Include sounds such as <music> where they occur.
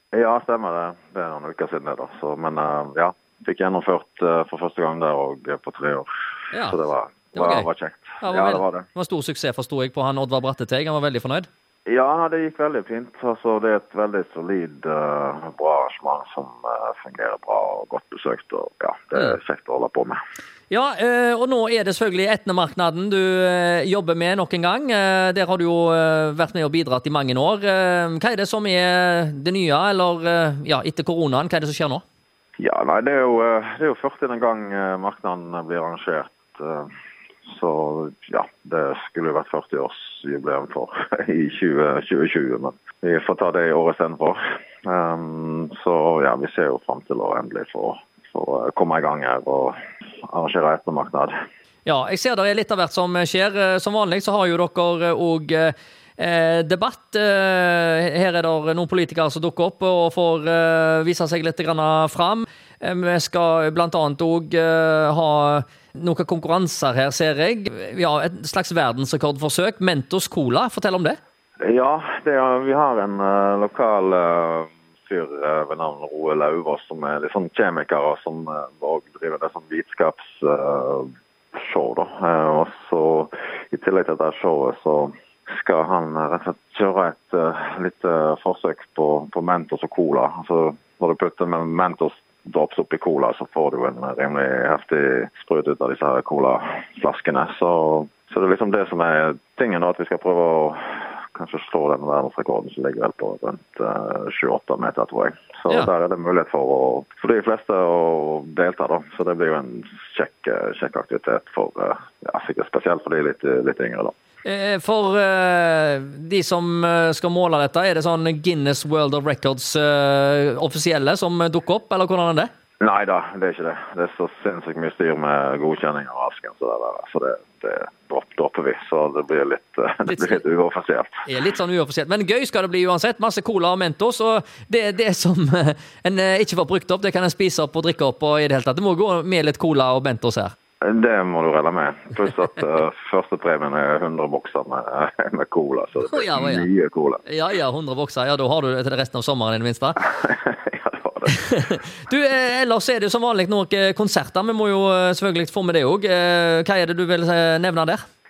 Ja, stemmer det. Det er noen uker siden det, da. Så, men eh, ja, fikk gjennomført eh, for første gang der og på tre år. Ja, Så det var, det var var, var kjekt. Ja, det var Ja, det var det. det var stor suksess, forsto jeg, på han Oddvar Bratteteig. Han var veldig fornøyd. Ja, det gikk veldig fint. Altså, det er et veldig solid, uh, bra arrangement som uh, fungerer bra og godt besøkt. Og ja, det er kjekt å holde på med. Ja, uh, og nå er det selvfølgelig Etnemarknaden du jobber med nok en gang. Der har du jo vært med og bidratt i mange år. Hva er det som er det nye, eller ja, etter koronaen, hva er det som skjer nå? Ja, nei, det er jo, det er jo 40. gang marknaden blir arrangert. Eh, Så ja, det skulle vært 40-årsjubileum for <laughs> i 20, 2020, men vi får ta det i året istedenfor. Um, så ja, vi ser jo fram til å endelig få, få eh, komme i gang her og arrangere ettermarked. Ja, jeg ser det er litt av hvert som skjer. Eh, Som vanlig så har jo dere òg eh, debatt. Eh, her er det noen politikere som dukker opp og får eh, vise seg litt grann fram. Eh, vi skal annet òg eh, ha noen konkurranser her, ser jeg. Ja, Et slags verdensrekordforsøk. Mentos Cola, fortell om det. Ja, det er, vi har en uh, lokal uh, fyr uh, ved navn Roe Lauvås som er litt sånn kjemiker og som uh, driver det sånn vitenskapsshow. og så I tillegg til dette showet så skal han rett og slett kjøre et lite forsøk på, på Mentos og Cola. Altså Når du putter Mentos drops oppi cola, så får du en rimelig heftig sprut ut av disse her colaflaskene. Så, så det er liksom det som er tingen, at vi skal prøve å kanskje slå den verdensrekorden som ligger vel på rundt eh, 28 meter, tror jeg. Så Ja. der er det mulighet for, å, for de fleste å delta, da. Så det blir jo en kjekk, eh, kjekk aktivitet for eh, ja, sikkert spesielt for de litt, litt yngre, da. Eh, For eh, de som eh, skal måle dette, er det sånn Guinness World of Records eh, offisielle som dukker opp, eller hvordan er det? Nei da, det er ikke det. Det er så sinnssykt mye styr med godkjenning av asken, så det, der, så det, det dropper vi. Så det blir litt, eh, det blir litt uoffisielt. er litt sånn uoffisielt. Men gøy skal det bli uansett. Masse cola og Mentos. Og det, er det som eh, en eh, ikke får brukt opp, det kan en spise opp og drikke opp. og i Det hele tatt. Det må gå med litt cola og Mentos her. Det må du regne med. Pluss at uh, første premien er 100 bokser med, med cola. Så det Ja, ja. mye cola. Ja ja, 100 bokser. Ja, Da har du det til resten av sommeren i det minste. <laughs> ja, det var det. <laughs> Du, eh, Ellers er det jo som vanlig noen eh, konserter. Vi må jo eh, selvfølgelig få med det òg. Hva er det du vil nevne der?